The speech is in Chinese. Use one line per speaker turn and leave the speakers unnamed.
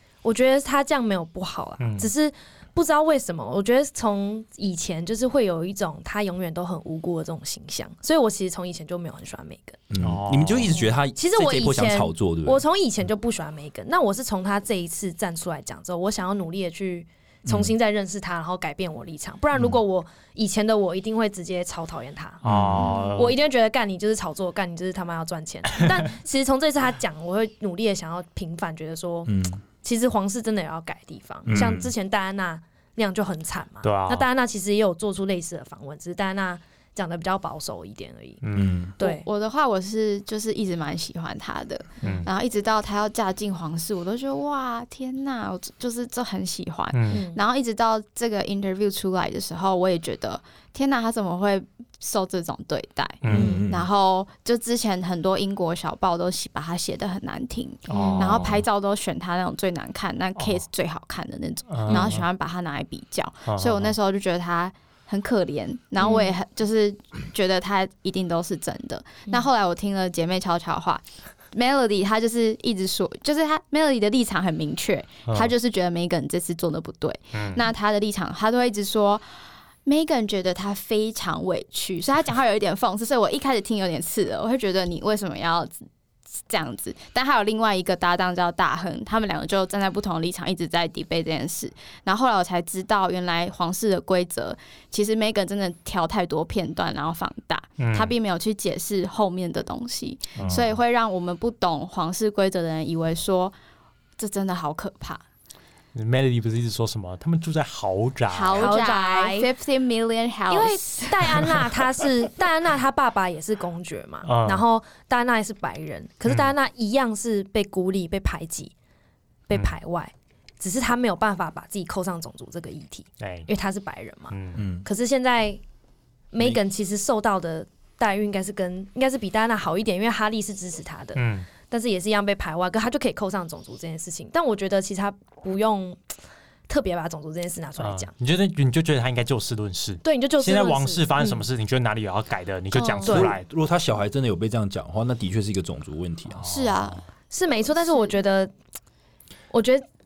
我觉得他这样没有不好啊，
嗯
只是不知道为什么，我觉得从以前就是会有一种他永远都很无辜的这种形象，所以我其实从以前就没有很喜欢梅根，
嗯，
哦
你们就一直觉得他
其实
在
我
这一波
以
想
前
炒作，对不
我
对？
从以前就不喜欢梅根，那我是从他这一次站出来讲之后，我想要努力的去。重新再认识他，然后改变我立场。不然，如果我以前的我一定会直接超讨厌他。
哦，
我一定会觉得干你就是炒作，干你就是他妈要赚钱。但其实从这次他讲，我会努力的想要平反，觉得说，
嗯，
其实皇室真的也要改的地方，
嗯
像之前戴安娜那样就很惨嘛。
对啊
那戴安娜其实也有做出类似的访问，只是戴安娜讲的比较保守一点而已。
嗯
嗯，
对，
我我的话，我是就是一直蛮喜欢他的，
嗯
然后一直到他要嫁进皇室，我都觉得哇天哪，我就就是这很喜欢。
嗯
嗯，
然后一直到这个 interview 出来的时候，我也觉得天哪，他怎么会受这种对待？
嗯，
然后就之前很多英国小报都写把他写的很难听，
哦
然后拍照都选他那种最难看，那 case 最好看的那种，
嗯
然后喜欢把它拿来比较，
嗯
所以我那时候就觉得他。很可怜，然后我也很、就是觉得他一定都是真的。
嗯
那后来我听了姐妹悄悄话，Melody 她就是一直说，就是她 Melody 的立场很明确，
嗯
她就是觉得 Megan 这次做的不对。
嗯
那她的立场，她都会一直说 Megan 觉得她非常委屈，所以她讲话有一点讽刺，所以我一开始听有点刺耳，我会觉得你为什么要这样子？但还有另外一个搭档叫大亨，他们两个就站在不同的立场一直在 debate 这件事。然后后来我才知道，原来皇室的规则其实 Megan 真的挑太多片段，然后放大，
嗯
她并没有去解释后面的东西。
哦
嗯
所以会让我们不懂皇室规则的人以为说这真的好可怕，
嗯 Melody 不是一直说什么他们住在豪
啊
宅，
豪宅 fifty million
因为
house，
戴安娜她是戴安娜，她爸爸也是公爵嘛，
嗯
然后戴安娜也是白人，可是戴安娜一样是被孤立、被排挤、被排外，
嗯
只是她没有办法把自己扣上种族这个议题，
哎
因，为她是白人嘛。
嗯
嗯
可是现在
Meg-
Megan 其实受到的待遇应该是跟应该是比戴安娜好一点，因为哈利是支持她的，
嗯
但是也是一样被排外，可她就可以扣上种族这件事情。但我觉得其实她不用特别把种族这件事拿出来讲，
嗯你觉得你就觉得他应该就事论事。
对，你就就事
现在
论
王室发生什
嗯
么事，你觉得哪里有要改的，你就讲
嗯
出
如果
来。
如果他小孩真的有被这样讲的话，那的确是一个种族问题
哦
啊。
是啊，
是没
呃
错，但是我觉得，我觉得